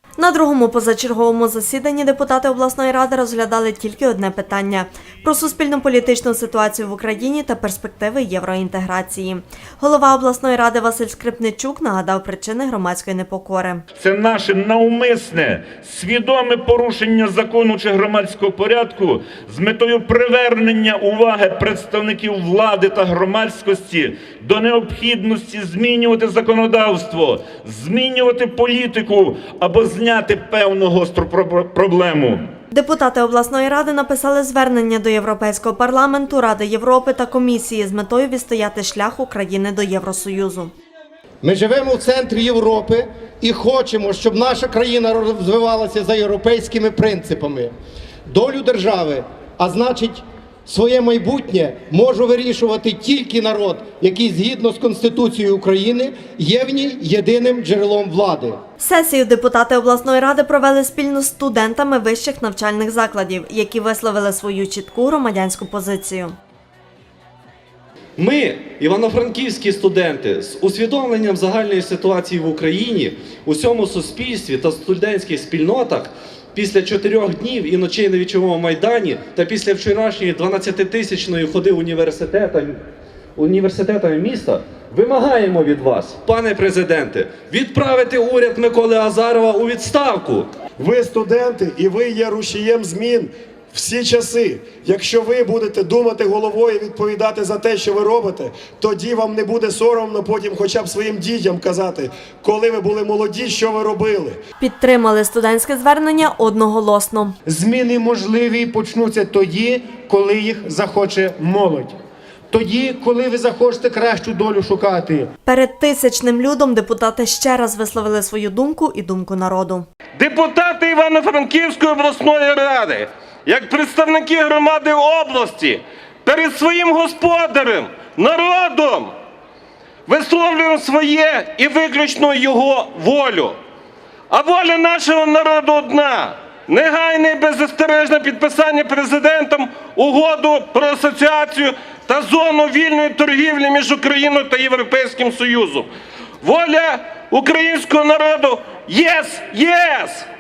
На другому позачерговому засіданні депутати обласної ради розглядали тільки одне питання про суспільно-політичну ситуацію в Україні та перспективи євроінтеграції. Голова обласної ради Василь Скрипничук нагадав причини громадської непокори. Це наше навмисне, свідоме порушення закону чи громадського порядку з метою привернення уваги представників влади та громадськості до необхідності змінювати законодавство, змінювати політику або зняти певну гостру про- проблему. Депутати обласної ради написали звернення до Європейського парламенту, Ради Європи та комісії з метою відстояти шлях України до Євросоюзу. Ми живемо в центрі Європи і хочемо, щоб наша країна розвивалася за європейськими принципами. Долю держави, а значить, своє майбутнє може вирішувати тільки народ, який згідно з Конституцією України є в ній єдиним джерелом влади. Сесію депутати обласної ради провели спільно з студентами вищих навчальних закладів, які висловили свою чітку громадянську позицію. Ми, івано-франківські студенти, з усвідомленням загальної ситуації в Україні, у всьому суспільстві та студентських спільнотах після чотирьох днів і ночей на вічовому майдані та після вчорашньої 12-тисячної ходи університетами, університетами міста вимагаємо від вас, пане президенте, відправити уряд Миколи Азарова у відставку. Ви студенти, і ви є рушієм змін всі часи. Якщо ви будете думати головою і відповідати за те, що ви робите, тоді вам не буде соромно потім, хоча б своїм дітям казати, коли ви були молоді, що ви робили. Підтримали студентське звернення одноголосно. Зміни можливі почнуться тоді, коли їх захоче молодь. Тоді, коли ви захочете кращу долю шукати. Перед тисячним людом депутати ще раз висловили свою думку і думку народу. Депутати Івано-Франківської обласної ради, як представники громади області, перед своїм господарем, народом, висловлюємо своє і виключно його волю. А воля нашого народу одна. Негайне і беззастережне підписання президентом угоду про асоціацію та зону вільної торгівлі між Україною та Європейським Союзом. Воля українського народу єс, єс!